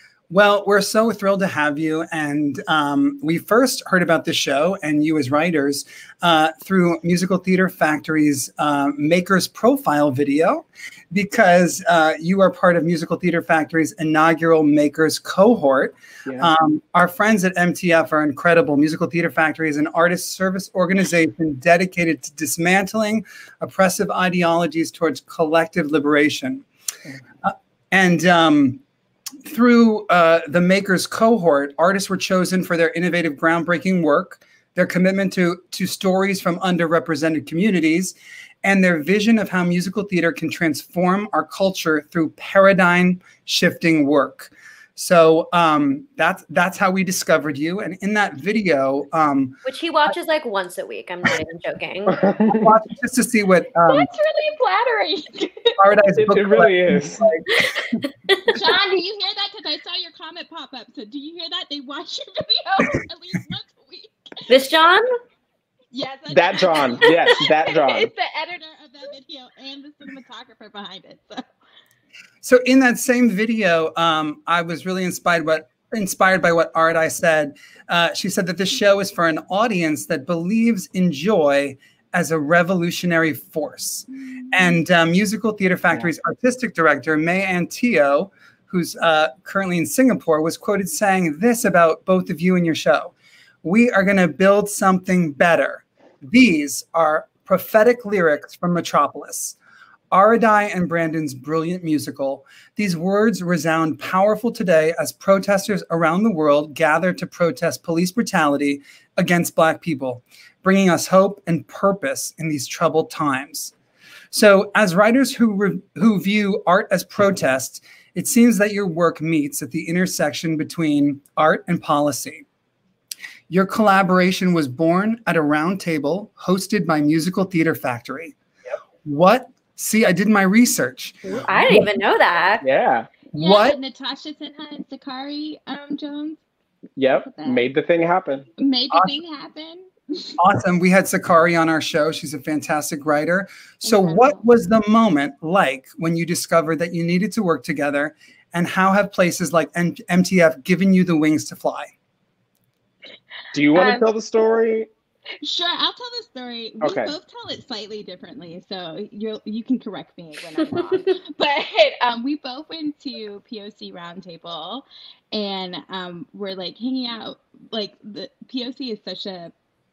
Well, we're so thrilled to have you. And um, we first heard about the show and you as writers uh, through Musical Theater Factory's uh, Makers Profile video, because uh, you are part of Musical Theater Factory's inaugural Makers cohort. Yeah. Um, our friends at MTF are incredible. Musical Theater Factory is an artist service organization dedicated to dismantling oppressive ideologies towards collective liberation. Uh, and um, through uh, the Makers cohort, artists were chosen for their innovative, groundbreaking work, their commitment to, to stories from underrepresented communities, and their vision of how musical theater can transform our culture through paradigm shifting work. So um, that's that's how we discovered you. And in that video, um, Which he watches like once a week. I'm not even joking. I just to see what um, That's really flattering. Paradise It- Book it really is. like. John, do you hear that? Because I saw your comment pop up. So do you hear that? They watch your video at least once a week. This John? Yes. that's- That John. Yes, that John. it's the editor of that video and the cinematographer behind it. So. So in that same video, um, I was really inspired what inspired by what Art I said. Uh, she said that the show is for an audience that believes in joy as a revolutionary force. And uh, Musical Theater Factory's artistic director, Mei Ann Teo, who's uh, currently in Singapore, was quoted saying this about both of you and your show. We are going to build something better. These are prophetic lyrics from Metropolis. AriDy and Brandon's brilliant musical. These words resound powerful today as protesters around the world gather to protest police brutality against Black people, bringing us hope and purpose in these troubled times. So, as writers who, re- who view art as protest, it seems that your work meets at the intersection between art and policy. Your collaboration was born at a roundtable hosted by Musical Theater Factory. What? See, I did my research. I didn't even know that. Yeah. Yeah, What? Natasha Sinha and Sukari um, Jones Yep. Made the thing happen. made the Awesome. thing happen. Awesome. We had Sukari on our show. She's a fantastic writer. So, Incredible. what was the moment like when you discovered that you needed to work together? And how have places like M- MTF given you the wings to fly? Do you want to Um, tell the story? Sure, I'll tell the story. We Okay. both tell it slightly differently, so you you can correct me when I'm wrong. but um, we both went to POC Roundtable, and um, we're like hanging out. Like the POC is such a